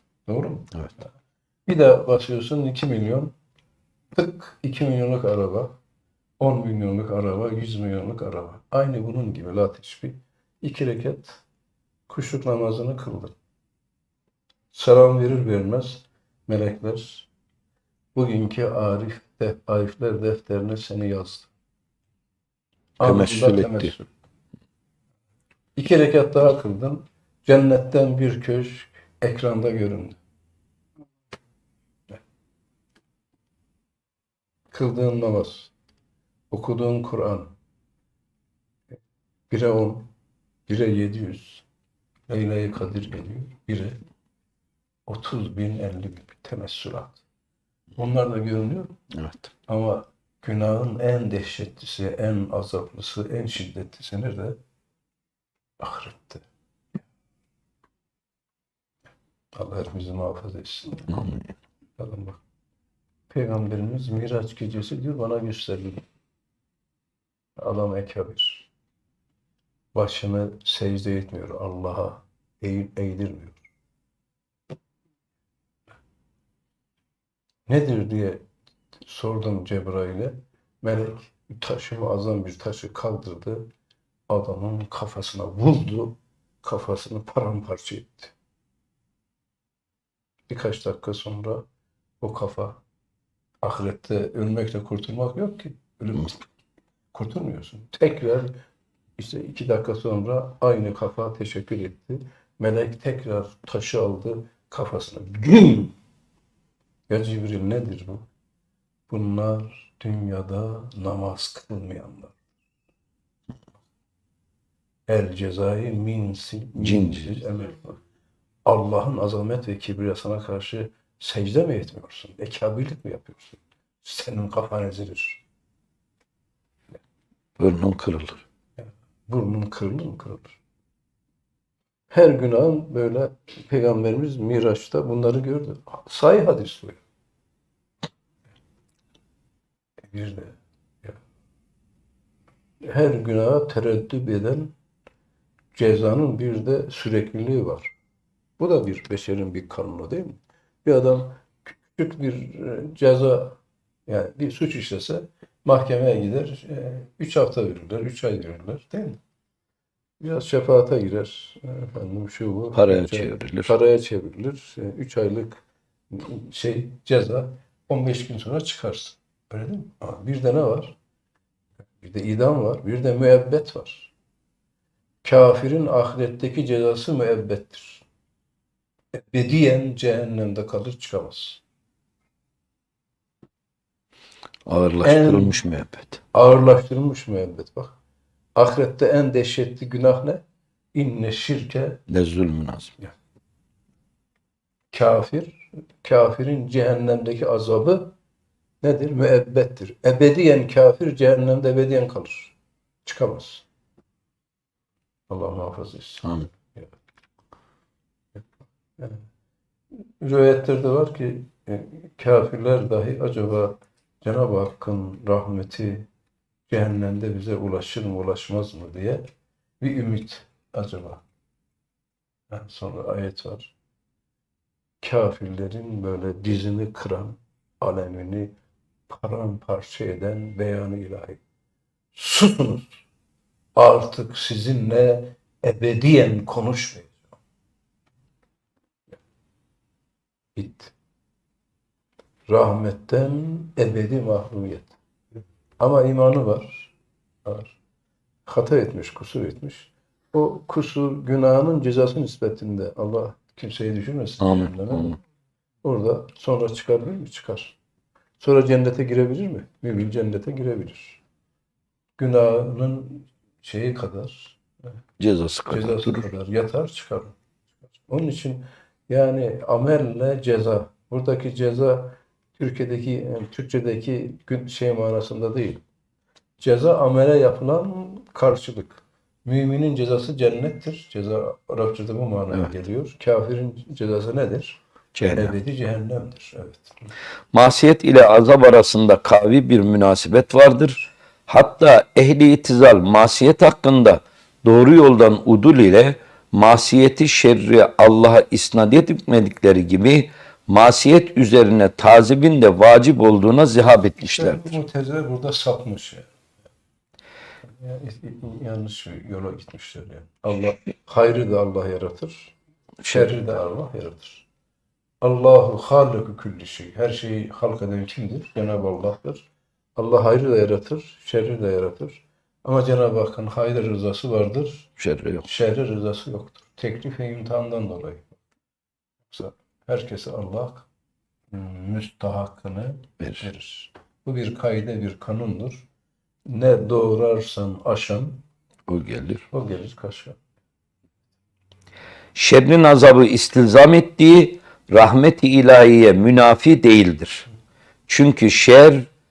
Doğru mu? Evet. Bir daha basıyorsun 2 milyon. Tık 2 milyonluk araba. 10 milyonluk araba, 100 milyonluk araba. Aynı bunun gibi la teşbih. İki rekat kuşluk namazını kıldın. Selam verir vermez melekler bugünkü Arif de, Arifler defterine seni yazdı. Temessül etti. temessül. İki rekat daha kıldın. Cennetten bir köşk ekranda göründü. Kıldığın namaz, okuduğun Kur'an, 1'e 10, 1'e 700, Leyle-i Kadir geliyor, 1'e 30 bin, 50 bin temessülat. Bunlar da görünüyor Evet. ama günahın en dehşetlisi, en azaplısı, en şiddetlisi nerede? Ahirette. Allah hepimizi muhafaza etsin. Amin. Bakın bak. Peygamberimiz Miraç gecesi diyor bana gösterildi. Adam ekabir. Başını secde etmiyor Allah'a. Eğil, eğdirmiyor. Nedir diye sordum Cebrail'e. Melek taşı muazzam bir taşı kaldırdı. Adamın kafasına vurdu. Kafasını paramparça etti. Birkaç dakika sonra o kafa ahirette ölmekle kurtulmak yok ki. Ölüm kurtulmuyorsun. Tekrar işte iki dakika sonra aynı kafa teşekkür etti. Melek tekrar taşı aldı kafasına. Güm! Ya Cibril nedir bu? Bunlar dünyada namaz kılmayanlar. El cezai min sil- min Cin. sil emel. Allah'ın azamet ve kibriyasına karşı secde mi etmiyorsun? Ekabirlik mi yapıyorsun? Senin kafan ezilir. Burnun kırılır. Burnun kırılır mı kırılır? Her günahın böyle Peygamberimiz Miraç'ta bunları gördü. Sahih hadis bu. Bir de her günaha tereddüt eden cezanın bir de sürekliliği var. Bu da bir beşerin bir kanunu değil mi? Bir adam küçük bir e, ceza yani bir suç işlese mahkemeye gider. e, Üç hafta verirler, üç ay verirler değil mi? Biraz şefaate girer. e, Efendim şu bu. Paraya Üç çevrilir. Paraya çevrilir. 3 aylık şey ceza 15 gün sonra çıkarsın. Öyle değil mi? Ama bir de ne var? Bir de idam var. Bir de müebbet var. Kafirin ahiretteki cezası müebbettir. Ebediyen cehennemde kalır çıkamaz. Ağırlaştırılmış müebbet. Ağırlaştırılmış müebbet bak. Ahirette en dehşetli günah ne? İnne şirke Le zulmün azim. kafir, kafirin cehennemdeki azabı nedir? Müebbettir. Ebediyen kafir cehennemde ebediyen kalır. Çıkamaz. Allah muhafaza etsin. Amin. Rivayetlerde var ki e, kafirler dahi acaba Cenab-ı Hakk'ın rahmeti cehennemde bize ulaşır mı ulaşmaz mı diye bir ümit acaba. Yani sonra ayet var. Kafirlerin böyle dizini kıran, alemini paramparça eden beyanı ilahi. Susunuz. Artık sizinle ebediyen konuşmayacağım. Bit. Rahmetten ebedi mahrumiyet. Ama imanı var. Var. Hata etmiş, kusur etmiş. O kusur, günahının cezası nispetinde Allah kimseyi düşürmesin. Amin. Amin. Orada sonra çıkabilir mi? Çıkar. Sonra cennete girebilir mi? Mümin cennete girebilir. Günahının şeyi kadar, Cezası kadar cezası durur. kadar yatar çıkar. Onun için yani amelle ceza. Buradaki ceza Türkiye'deki, yani Türkçedeki gün şey manasında değil. Ceza amele yapılan karşılık. Müminin cezası cennettir. Ceza Arapçada bu manaya Evet. geliyor. Kafirin cezası nedir? Cehennem. Ebedi cehennemdir. Evet. Masiyet ile azap arasında kavi bir münasebet vardır. Hatta ehli itizal masiyet hakkında doğru yoldan udul ile masiyeti şerri Allah'a isnat etmedikleri gibi masiyet üzerine tazibin de vacip olduğuna zihab etmişlerdir. Bu teze burada sapmış yani. Yanlış yola gitmişler yani. Allah hayrı da Allah yaratır, şerri de Allah yaratır. Allahu haliku külli şey. Her şeyi halk eden kimdir? Cenab-ı Allah'tır. Allah hayrı da yaratır, şerri de yaratır. Ama Cenab-ı Hakk'ın hayrı rızası vardır, Şerri yok. şerri rızası yoktur. Teklif ve imtihandan dolayı. Yoksa herkese Allah hmm, müstahakkını Verir. verir. Bu bir kaide, bir kanundur. Ne doğrarsan aşan, O gelir. o gelir kaşan. şerrin azabı istilzam ettiği rahmet-i ilahiye münafi değildir. Çünkü şer